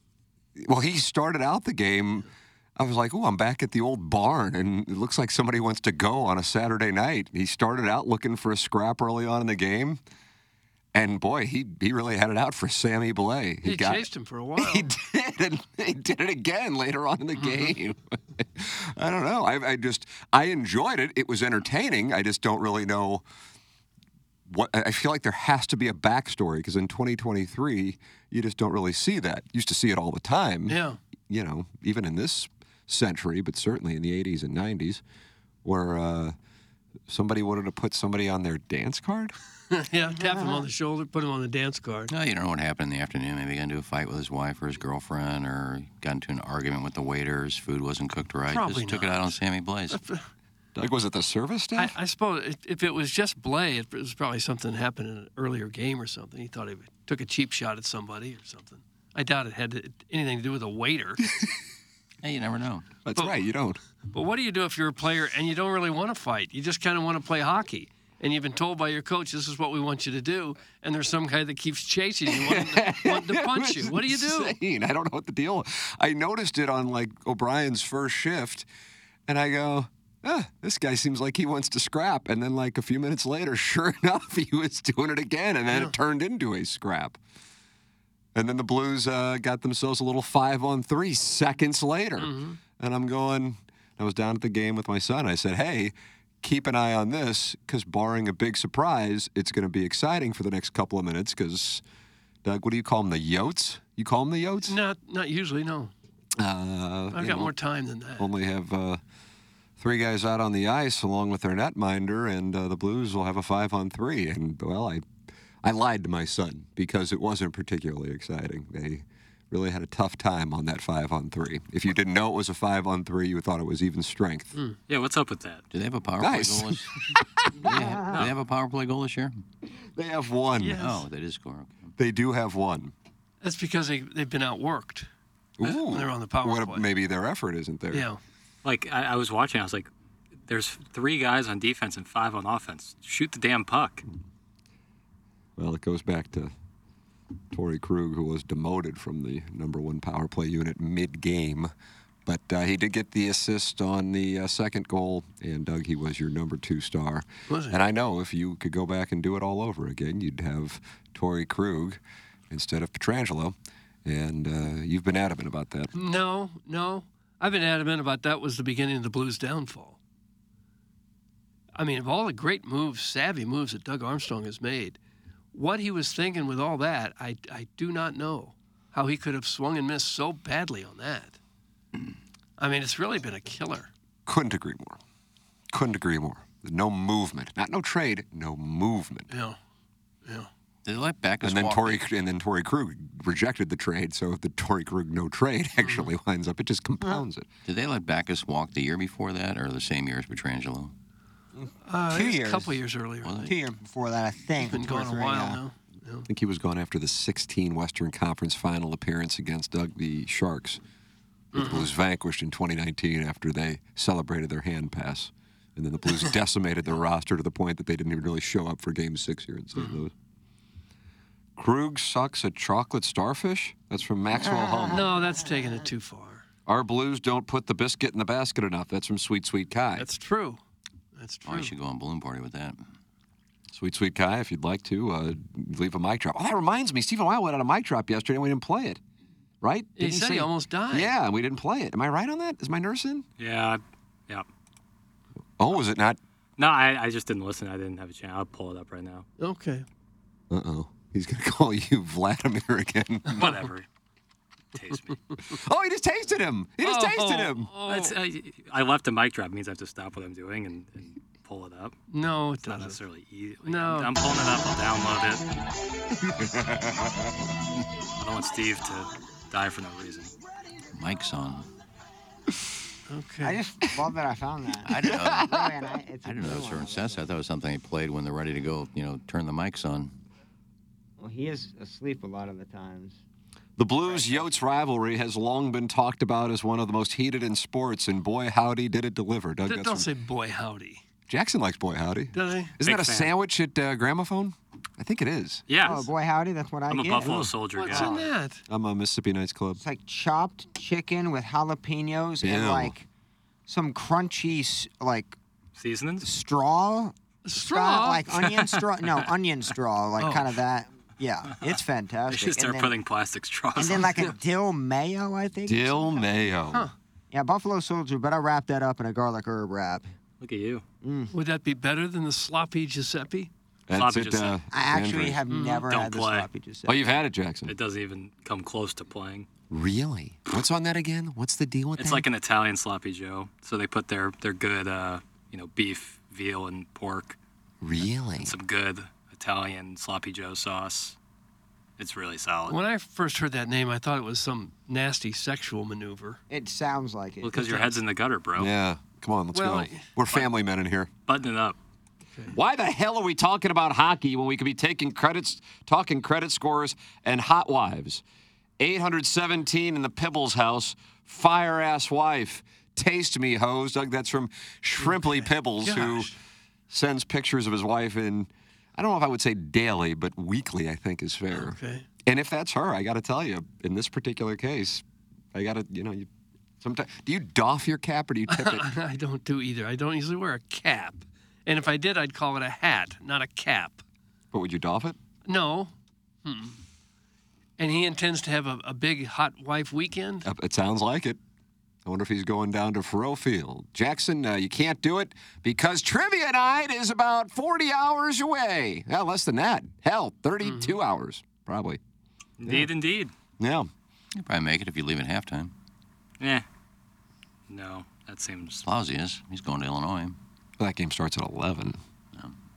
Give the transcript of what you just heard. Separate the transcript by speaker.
Speaker 1: Well, he started out the game. I was like, oh, I'm back at the old barn, and it looks like somebody wants to go on a Saturday night. He started out looking for a scrap early on in the game, and boy, he, he really had it out for Sammy Blay.
Speaker 2: He, chased him for a while.
Speaker 1: He did, and he did it again later on in the
Speaker 2: Mm-hmm.
Speaker 1: game. I don't know. I, I just I enjoyed it. It was entertaining. I just don't really know what. I I feel like there has to be a backstory because in 2023, you just don't really see that. Used to see it all the time.
Speaker 2: Yeah.
Speaker 1: You know, even in this century, but certainly in the 80s and 90s, where uh, somebody wanted to put somebody on their dance card.
Speaker 2: yeah. Tap him on the shoulder, put him on the dance card.
Speaker 3: No, you don't know what happened in the afternoon. Maybe he got into a fight with his wife or his girlfriend, or got into an argument with the waiters. Food wasn't cooked right.
Speaker 2: Probably
Speaker 3: Just took it
Speaker 2: not.
Speaker 3: out on Sammy Blaze.
Speaker 1: Like, was it the service
Speaker 2: I,
Speaker 1: staff?
Speaker 2: I suppose if- if it was just Blay, it was probably something that happened in an earlier game or something. He thought he took a cheap shot at somebody or something. I doubt it had to- anything to do with a waiter.
Speaker 3: hey, you never know.
Speaker 1: That's right. You don't.
Speaker 2: but what do you do if you're a player and you don't really want to fight? You just kind of want to play hockey. And you've been told by your coach, this is what we want you to do. And there's some guy that keeps chasing you, wanting to, wanting to
Speaker 1: It
Speaker 2: punch
Speaker 1: was
Speaker 2: you. What do you do?
Speaker 1: insane. I don't know what the deal. I noticed it on like O'Brien's first shift, and I go, "Ah, this guy seems like he wants to scrap. And then, like, a few minutes later, sure enough, he was doing it again. And then it turned into a scrap. And then the Blues uh, got themselves a little five on three seconds later. And I'm going, I was down at the game with my son. I said, hey, keep an eye on this because, barring a big surprise, it's going to be exciting for the next couple of minutes because, Doug, what do you call them? The Yotes? You call them the Yotes?
Speaker 2: Not not usually. No,
Speaker 1: Uh,
Speaker 2: I've
Speaker 1: you
Speaker 2: got
Speaker 1: know,
Speaker 2: more time than that.
Speaker 1: Only have uh, three guys out on the ice along with their netminder, and uh, the Blues will have a five on three. And well, I, I lied to my son because it wasn't particularly exciting. They really had a tough time on that five on three. If you didn't know it was a five on three, you thought it was even strength.
Speaker 2: Hmm.
Speaker 4: Yeah, what's up with that?
Speaker 3: Do they have a power
Speaker 1: Nice.
Speaker 3: play goal? This, do, they have, do they have a power play goal this year?
Speaker 1: They have one.
Speaker 3: Oh, they did score. Okay.
Speaker 1: They do have one.
Speaker 2: That's because they they've been outworked.
Speaker 1: Ooh,
Speaker 2: they're on the power
Speaker 1: what,
Speaker 2: play.
Speaker 1: Maybe their effort isn't there.
Speaker 2: Yeah.
Speaker 4: Like I, I was watching, I was like, "There's three guys on defense and five on offense. Shoot the damn puck."
Speaker 1: Well, it goes back to Tori Krug, who was demoted from the number one power play unit mid game. But uh, he did get the assist on the uh, second goal, and Doug, he was your number two star.
Speaker 2: Was he?
Speaker 1: And I know if you could go back and do it all over again, you'd have Tori Krug instead of Petrangelo, and uh, you've been adamant about that.
Speaker 2: No, no. I've been adamant about that was the beginning of the Blues' downfall. I mean, of all the great moves, savvy moves that Doug Armstrong has made, what he was thinking with all that, I, I do not know how he could have swung and missed so badly on that. I mean, it's really been a killer.
Speaker 1: Couldn't agree more. Couldn't agree more. No movement, not no trade, no movement.
Speaker 2: Yeah, yeah.
Speaker 3: Did they let Backus
Speaker 1: and then
Speaker 3: walk?
Speaker 1: Tory and then Tory Krug rejected the trade, so if the Tory Krug no trade actually winds up, it just compounds it.
Speaker 3: Did they let Backus walk the year before that, or the same year as Petrangelo?
Speaker 2: Uh,
Speaker 5: Two
Speaker 2: it was
Speaker 5: years.
Speaker 2: A couple years earlier. I
Speaker 5: Two
Speaker 2: think.
Speaker 5: years before that, I think.
Speaker 2: Been
Speaker 5: two or
Speaker 2: going a
Speaker 5: three,
Speaker 2: while
Speaker 5: yeah.
Speaker 2: now.
Speaker 1: I think he was gone after the 16 Western Conference Final appearance against Doug the Sharks, who was vanquished in 2019 after they celebrated their hand pass, and then the Blues decimated their roster to the point that they didn't even really show up for Game Six here in saint Louis. Krug sucks at chocolate starfish. That's from Maxwell Home.
Speaker 2: No, that's taking it too far.
Speaker 1: Our Blues don't put the biscuit in the basket enough. That's from Sweet Sweet Kai.
Speaker 2: That's true. That's
Speaker 3: Oh,
Speaker 2: true.
Speaker 3: you should go on balloon party with that.
Speaker 1: Sweet, sweet Kai, if you'd like to, uh, leave a mic drop. Oh, that reminds me, Stephen Wild went on a mic drop yesterday and we didn't play it, right?
Speaker 2: He
Speaker 1: Didn't
Speaker 2: said he almost died.
Speaker 1: Yeah, and we didn't play it. Am I right on that? Is my nurse in?
Speaker 4: Yeah, yeah.
Speaker 1: Oh, was it not?
Speaker 4: No, I, I just didn't listen. I didn't have a chance. I'll pull it up right now.
Speaker 2: Okay.
Speaker 1: Uh oh. He's going to call you Vladimir again.
Speaker 4: Whatever. Taste me.
Speaker 1: oh, he just tasted him. He
Speaker 2: Oh.
Speaker 1: just tasted him.
Speaker 4: It's, I, I left a mic drop. It means I have to stop what I'm doing and, and pull it up.
Speaker 2: No, it
Speaker 4: It's not
Speaker 2: doesn't.
Speaker 4: necessarily easy. Like,
Speaker 2: No.
Speaker 4: I'm, I'm pulling it up. I'll download it. I don't want Steve to die for no reason.
Speaker 3: Mike's on.
Speaker 2: Okay.
Speaker 5: I just love that I found that.
Speaker 3: I don't know.
Speaker 5: Really, and I, it's a
Speaker 3: I didn't know
Speaker 5: good
Speaker 3: it was
Speaker 5: one.
Speaker 3: her incest. I thought it was something they played when they're ready to go. You know, turn the mics on.
Speaker 5: Well, he is asleep a lot of the times.
Speaker 1: The Blues Yotes rivalry has long been talked about as one of the most heated in sports, and boy, howdy, did it deliver. Doug,
Speaker 2: D-
Speaker 1: that's
Speaker 2: don't
Speaker 1: from-
Speaker 2: say boy howdy.
Speaker 1: Jackson likes boy, howdy.
Speaker 2: Does he?
Speaker 1: Isn't
Speaker 4: Big
Speaker 1: that a
Speaker 4: fan.
Speaker 1: sandwich at uh, Gramophone? I think it is.
Speaker 4: Yeah.
Speaker 5: Oh, boy, howdy, that's what I
Speaker 4: I'm a
Speaker 5: get.
Speaker 4: Buffalo Soldier
Speaker 2: What's
Speaker 4: guy.
Speaker 2: in that?
Speaker 1: I'm a Mississippi Nights Club.
Speaker 5: It's like chopped chicken with jalapenos
Speaker 1: Ew.
Speaker 5: and like some crunchy s- like
Speaker 4: Seasonings?
Speaker 5: straw,
Speaker 2: Straw?
Speaker 5: like onion straw. No, onion straw, like kind of that. Yeah, it's
Speaker 4: They
Speaker 5: fantastic.
Speaker 4: should start
Speaker 5: and, then,
Speaker 4: putting plastic straws
Speaker 5: and then
Speaker 4: on
Speaker 5: like a dill mayo, I think.
Speaker 1: Dill mayo.
Speaker 5: Yeah, Buffalo Soldier, but I wrap that up in a garlic herb wrap.
Speaker 4: Look at you.
Speaker 2: Would that be better than the sloppy Giuseppe?
Speaker 1: That's
Speaker 4: Sloppy
Speaker 1: it.
Speaker 4: Giuseppe.
Speaker 1: Uh,
Speaker 5: I actually
Speaker 1: Andrews.
Speaker 5: have never
Speaker 4: Don't
Speaker 5: had this
Speaker 4: play.
Speaker 5: sloppy just
Speaker 1: Oh, you've had it, Jackson.
Speaker 4: It doesn't even come close to playing.
Speaker 1: Really? What's on that again? What's the deal with
Speaker 4: It's like an Italian sloppy joe. So they put their, their good, uh, you know, beef, veal, and pork,
Speaker 1: really?
Speaker 4: some good Italian sloppy joe sauce. It's really solid.
Speaker 2: When I first heard that name, I thought it was some nasty sexual maneuver.
Speaker 5: It sounds like it.
Speaker 4: Well, because your head's in the gutter, bro.
Speaker 1: Yeah. Come on, let's
Speaker 2: Well,
Speaker 1: go. We're family men in here.
Speaker 4: Button it up.
Speaker 1: Why the hell are we talking about hockey when we could be taking credits, talking credit scores and hot wives? 817 in the Pibbles house, fire ass wife, taste me hose. Doug, that's from Shrimply Pibbles, who
Speaker 2: Gosh.
Speaker 1: sends pictures of his wife in, I don't know if I would say daily, but weekly, I think is fair.
Speaker 2: Okay.
Speaker 1: And if that's her, I got to tell you, in this particular case, I got to, you know, you, Sometimes, do you doff your cap or do you tip it?
Speaker 2: I don't do either. I don't usually wear a cap. And if I did, I'd call it a hat, not a cap.
Speaker 1: but would you doff it?
Speaker 2: No. Hmm. And he intends to have a, a big hot wife weekend?
Speaker 1: Uh, It sounds like it. I wonder if he's going down to Faroe Field. Jackson, uh, you can't do it because trivia night is about 40 hours away. Yeah, less than that. Hell, 32 hours, probably.
Speaker 5: Indeed, indeed.
Speaker 1: Yeah.
Speaker 3: You probably make it if you leave at halftime.
Speaker 5: Yeah. No, that seems.
Speaker 3: Lousy is. He's going to Illinois.
Speaker 1: Well, that game starts at 11.